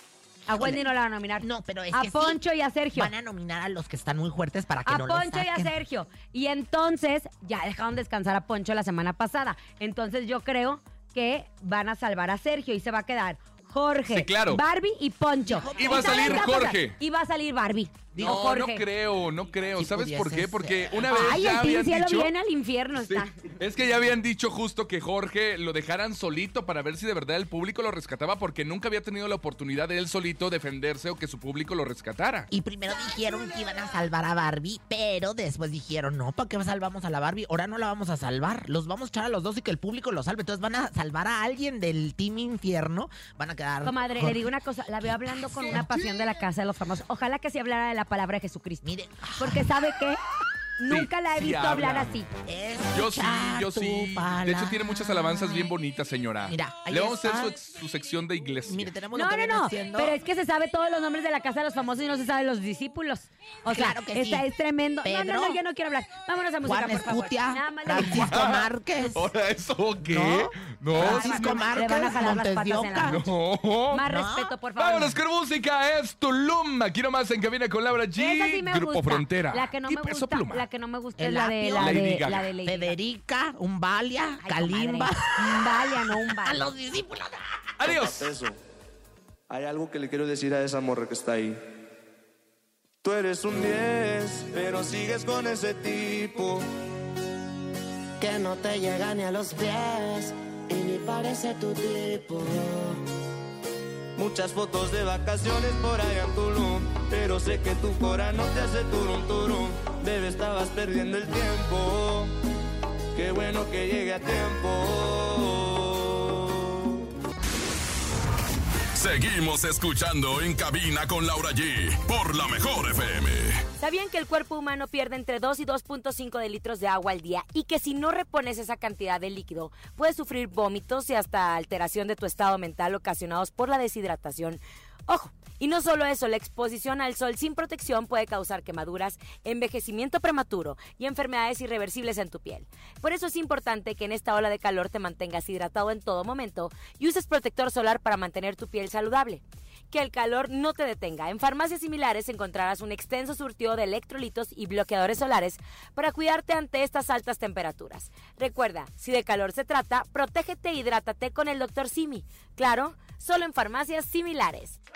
a Híjole. Wendy no la van a nominar. No, pero es a que sí, Poncho y a Sergio. Van a nominar a los que están muy fuertes para que A no los Poncho y a saquen. Sergio. Y entonces ya dejaron descansar a Poncho la semana pasada. Entonces yo creo que van a salvar a Sergio y se va a quedar Jorge, Sí, claro. Barbie y Poncho. Y va a ¿sabes salir qué pasar? Jorge. Y va a salir Barbie. Digo, No, no Jorge. creo, no creo. Sí ¿Sabes por pudiese qué? Porque una vez Ay, ya el Team habían Cielo dicho... Ah, viene al infierno. Sí, Está. Es que ya habían dicho justo que Jorge lo dejaran solito para ver si de verdad el público lo rescataba porque nunca había tenido la oportunidad de él solito defenderse o que su público lo rescatara. Y primero dijeron que iban a salvar a Barbie, pero después dijeron, no, ¿para qué salvamos a la Barbie? Ahora no la vamos a salvar. Los vamos a echar a los dos y que el público los salve. Entonces van a salvar a alguien del Team Infierno. Van a quedar... Comadre, con- le digo una cosa, la veo hablando con una pasión de la casa de los famosos. Ojalá que sí hablara de la palabra de Jesucristo. Mire, Porque sabe que nunca la he sí visto hablar habla. así. es Yo sí, escuchar yo tu sí. De hecho, palabra. tiene muchas alabanzas bien bonitas, señora. Mira, ahí Le vamos a está. hacer su, su sección de iglesia. Mire, tenemos lo No, que no, viene no. siendo- Pero es que se sabe todos los nombres de la casa de los famosos y no se saben los discípulos. O sea, Claro que esta sí. es tremendo. No, no, Pedro. no, ya no quiero hablar. Vámonos a música, Juan por favor. Escutia, más le- Francisco Márquez, ¿Ahora eso qué? No, Francisco van a- le Márquez, van a jalar las Montes de patas en la- Oca. no. Más No. respeto, por favor. Vámonos con música, es Tulum. Aquí nomás en cabina con Laura G. Esa sí me Grupo gusta. Frontera. La que no y me Peso gusta, Pluma. la que no me gusta El es la de la Lady de Gaga. la de Lady Gaga. Federica, Umbalia, Ay, comadre. Kalimba. Umbalia, no un A los discípulos. Adiós. Eso. Hay algo que le quiero decir a esa morra que está ahí. Tú eres un 10, pero sigues con ese tipo. que no te llega ni a los pies y ni parece tu tipo. Muchas fotos de vacaciones por allá en Tulum. Pero sé que tu cora no te hace turum turum. Bebé, estabas perdiendo el tiempo. Qué bueno que llegue a tiempo. Seguimos escuchando en cabina con Laura G por la mejor FM. ¿Sabían que el cuerpo humano pierde entre 2 y 2.5 de litros de agua al día y que si no repones esa cantidad de líquido puedes sufrir vómitos y hasta alteración de tu estado mental ocasionados por la deshidratación? Ojo, y no solo eso, la exposición al sol sin protección puede causar quemaduras, envejecimiento prematuro y enfermedades irreversibles en tu piel. Por eso es importante que en esta ola de calor te mantengas hidratado en todo momento y uses protector solar para mantener tu piel saludable que el calor no te detenga. En farmacias similares encontrarás un extenso surtido de electrolitos y bloqueadores solares para cuidarte ante estas altas temperaturas. Recuerda, si de calor se trata, protégete e hidrátate con el Dr. Simi. Claro, solo en farmacias similares.